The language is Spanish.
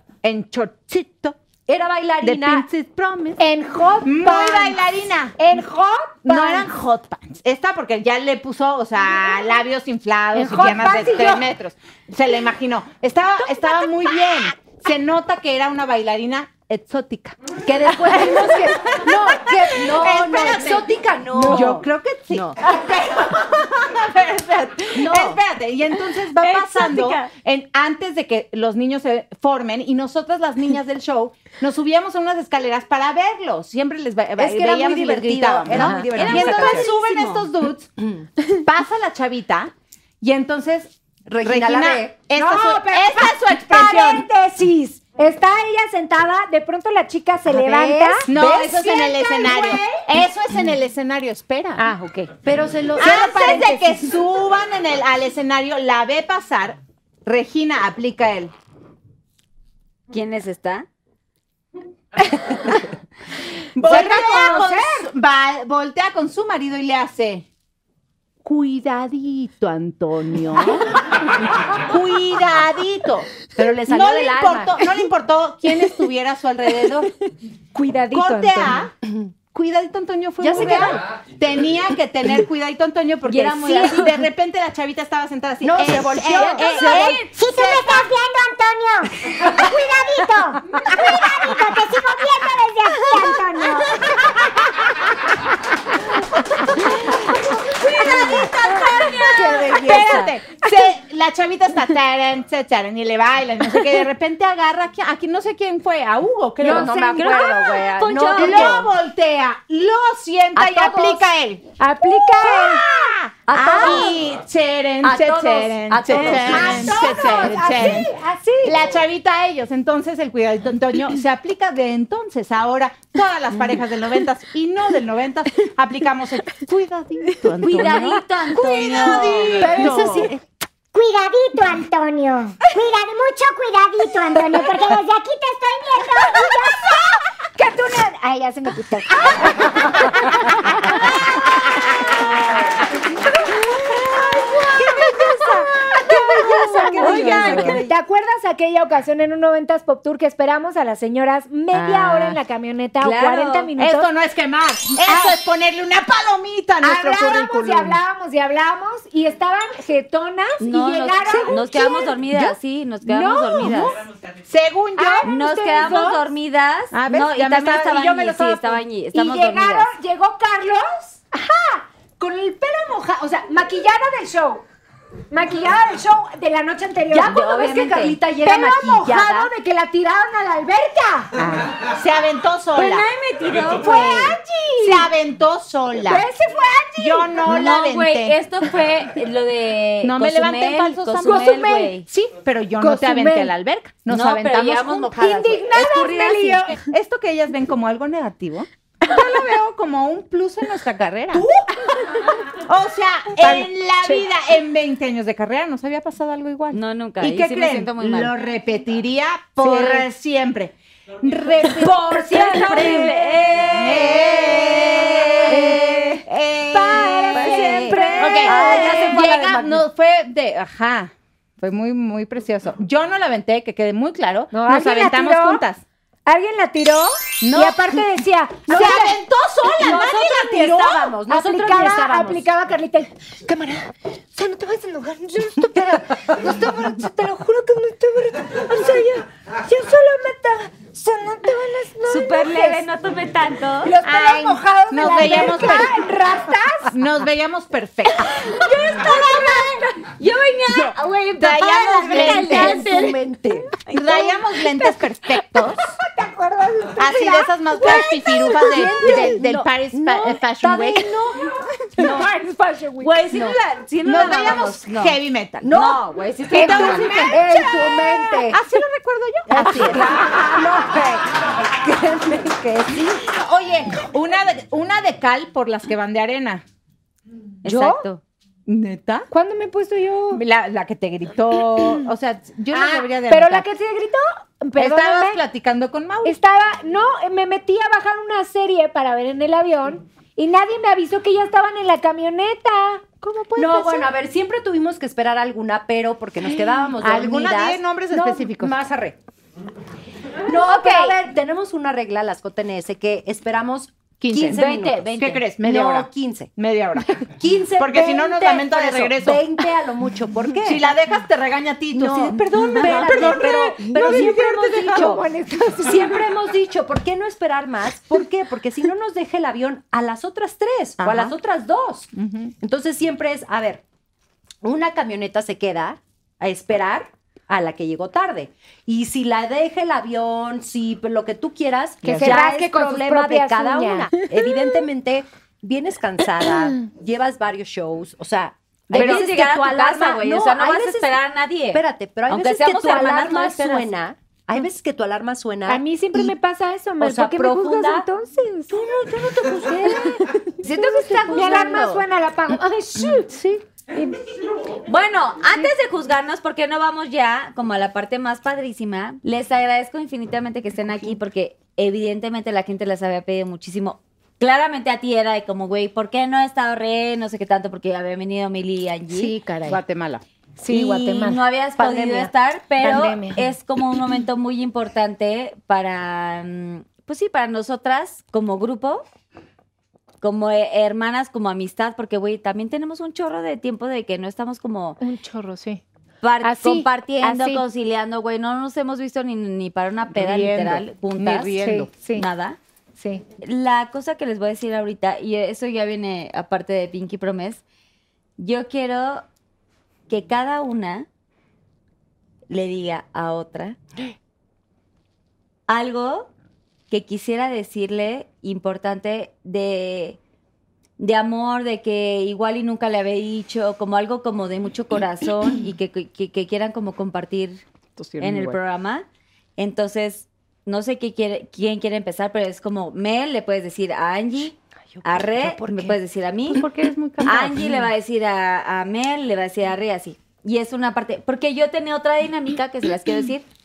en chorchito era de bailarina. Princess Promise. En hot Muy pants. bailarina. En hot No pants. eran hot pants. Esta porque ya le puso, o sea, labios inflados El y hot piernas de pants y 3 yo. metros. Se le imaginó. Estaba, estaba muy bien. Se nota que era una bailarina exótica. Que después vimos que. No, que, no, no, Espérate. exótica no. Yo creo que sí. No. Pero espérate, No. espérate. Y entonces va Exótica. pasando en, antes de que los niños se formen y nosotras las niñas del show nos subíamos a unas escaleras para verlos. Siempre les es que era muy divertido, era muy divertido Y esa entonces canción. suben estos dudes, pasa la chavita y entonces Regina la ve. esta, No, es su- pero esta es su expresión. Paréntesis. Está ella sentada, de pronto la chica se levanta. No, ¿Ves? eso es en el escenario. Eso es en el escenario, espera. Ah, ok. Pero se lo. Antes de que suban en el, al escenario, la ve pasar, Regina aplica él. ¿Quién es esta? Voltea con, su, va- voltea con su marido y le hace. Cuidadito, Antonio. Cuidadito. Pero le salió No le, del importó, alma. no le importó quién estuviera a su alrededor. Cuidadito, Corte Antonio. A. Cuidadito Antonio fue Ya muy se quedó. real. Tenía que tener cuidadito Antonio porque era muy así. De repente la chavita estaba sentada así. No, eh, se volteó. eh, eh, se eh, volteó. Si tú me estás viendo, Antonio. Cuidadito. Cuidadito, te sigo viendo desde aquí, Antonio. Espérate, se- la chavita está taran, se taran, y le bailan, no sé qué, de repente agarra aquí, aquí no sé quién fue, a Hugo, creo. ¡Ah! No, no me acuerdo, güey. Poncho, No, acuerdo. Lo voltea, lo sienta A y todos. aplica él. Aplica el- ¡Ah! A todos. Y cheren, A che, todos, cheren, a che, todos. cheren, A che, todos, cheren, cheren. Así. La chavita a ellos, entonces el cuidadito Antonio se aplica de entonces ahora todas las parejas del 90 y no del 90 aplicamos el cuidadito Antonio. Cuidadito, Antonio. Pero eso sí, Cuidadito, Antonio. Cuidad, mucho cuidadito, Antonio, porque desde aquí te estoy viendo y yo sé que tú no... Ay, ya se me quitó. Oigan, ¿te acuerdas aquella ocasión en un 90s Pop Tour que esperamos a las señoras media Ah, hora en la camioneta o claro. 40 minutos? Esto no es quemar, esto es ponerle una palomita a nuestro hablábamos Ah. y currículum. hablábamos y hablábamos y estaban jetonas No, y nos, llegaron. nos quedamos dormidas, sí, nos quedamos dormidas. Según yo, Nos quedamos dormidas. Ah, ¿ves? No, y Ya me también estaba- estaba y yo me Angie, sí, lo estaba- estaba Angie, y Estamos llegaron, dormidas. llegó Carlos, ajá, con el pelo mojado, o sea, maquillada del show. Maquillada del show de la noche anterior. Ya cuando ves que Carlita llega Pelo maquillada. mojado de que la tiraron a la alberca. se aventó sola. me tiró, Ah. Pues Fue Angie. Se aventó sola. Ese fue Angie. Yo no, la No, aventé. güey, esto fue lo de No me Cozumel, levanten falsos Cozumel, Cozumel. güey. Sí, pero yo no te Cozumel. aventé a la alberca. Nos No, pero aventamos llegamos juntas. mojadas, güey. Indignadas, Escurridas Meli. y- Yo- Esto que ellas ven como algo negativo, yo lo veo como un plus en nuestra carrera. O sea, en la vida, en 20 años de carrera, nos había pasado algo igual. No, nunca. ¿Y, y qué sí me creen? siento muy mal. Lo repetiría por siempre. por siempre. Para siempre. Ok, ya se fue la de Llega, Magni. no, fue de, ajá, fue muy, muy precioso. Yo no la aventé, que quede muy claro. No, Nos ¿alguien la aventamos tiró? juntas. Alguien la tiró No. y aparte decía, Se aventó sola, Nosotros ni estábamos, nosotros ni aplicaba, estábamos. aplicaba Carlita, el, cámara, o sea, no te vayas a enojar, yo no estoy para, no estoy para, te lo juro que no estoy para, o sea, yo, yo solo me estaba, o sea, no te van a, no Súper enojes". leve, no tomé tanto. Los pelos Ay, mojados de nos la veíamos alberca, per- rastas. Nos veíamos perfectas. Yo venía, güey, empapada Rayamos de las lentes. venas. En su mente. Rayamos lentes perfectos. ¿Te acuerdas? Así de esas más pifirufas de- de- del Paris Fa- eh, Fashion Week. Güey, sí no la- sí no Nos la dábamos. veíamos heavy metal. No, güey, sí En tu estaba- mente. Ah, En tu mente. Así lo recuerdo yo. Así es. No, güey. Créeme que sí. Oye, una de, una de cal por las que van de arena. Exacto. ¿Neta? ¿Cuándo me he puesto yo? La, la que te gritó. O sea, yo no debería de Ah, pero anotar. la que se gritó, Estabas perdóname, platicando con Mau. estaba, no, me metí a bajar una serie para ver en el avión y nadie me avisó que ya estaban en la camioneta. ¿Cómo puede No, pasar? bueno, a ver, siempre tuvimos que esperar alguna, pero porque nos quedábamos dormidas. Alguna de nombres específicos. Más arre. No, Ok. pero a ver, tenemos una regla las COTNS que esperamos 15, 20, minutos. 20. ¿Qué crees? Media no, hora. 15. Media hora. 15, Porque si no, nos 20, lamento de por eso, regreso. 20 a lo mucho, ¿por qué? Si la dejas, te regaña a ti. Tú así de, perdón, Espérate, perdón, pero, no pero debí siempre haberte hemos dejado. dicho, siempre hemos dicho, ¿por qué no esperar más? ¿Por qué? Porque si no nos deja el avión a las otras tres o a las otras dos. Entonces siempre es, a ver, una camioneta se queda a esperar a la que llegó tarde. Y si la deja el avión, si lo que tú quieras, Que ya se rasque es con sus problema de propias cada uñas. una. Evidentemente, vienes cansada, llevas varios shows, o sea, hay Pero veces que llegar a tu tu alarma- casa, güey. o sea, no hay vas a veces- esperar a nadie. Espérate, pero hay Aunque veces que seamos tu hermanas, no alarma esperas. suena. Hay veces que tu alarma suena. A mí siempre y me pasa eso, Mel, o ¿por sea, qué me juzgas profunda- entonces? Tú no, yo no te juzgué. Siento que está Mi alarma juzgando. suena, la apago. Ay, shoot. Sí. Bueno, antes de juzgarnos, porque no vamos ya como a la parte más padrísima, les agradezco infinitamente que estén aquí porque evidentemente la gente les había pedido muchísimo. Claramente a ti era de como, güey, ¿por qué no ha estado re? No sé qué tanto, porque había venido Mili y Angie. caray. Guatemala. Sí, y Guatemala. No habías podido Pandemia. estar, pero Pandemia. es como un momento muy importante para, mm, pues sí, para nosotras como grupo, como eh, hermanas, como amistad, porque güey, también tenemos un chorro de tiempo de que no estamos como Un chorro, sí. par- Así, compartiendo, así. conciliando, güey, no nos hemos visto ni, ni para una peda Riendo, literal juntas, ni riendo. Sí, sí. nada. Sí. La cosa que les voy a decir ahorita, y eso ya viene aparte de Pinky Promise, yo quiero que cada una le diga a otra algo que quisiera decirle importante de, de amor, de que igual y nunca le había dicho, como algo como de mucho corazón y que, que- que quieran como compartir en el programa. Entonces, no sé qué quiere, quién quiere empezar, pero es como Mel, le puedes decir a Angie, a Re, me puedes decir a mí. Porque eres muy capaz. Angie le va a decir a, a Mel, le va a decir a Re, así. Y es una parte, porque yo tenía otra dinámica que se las quiero decir,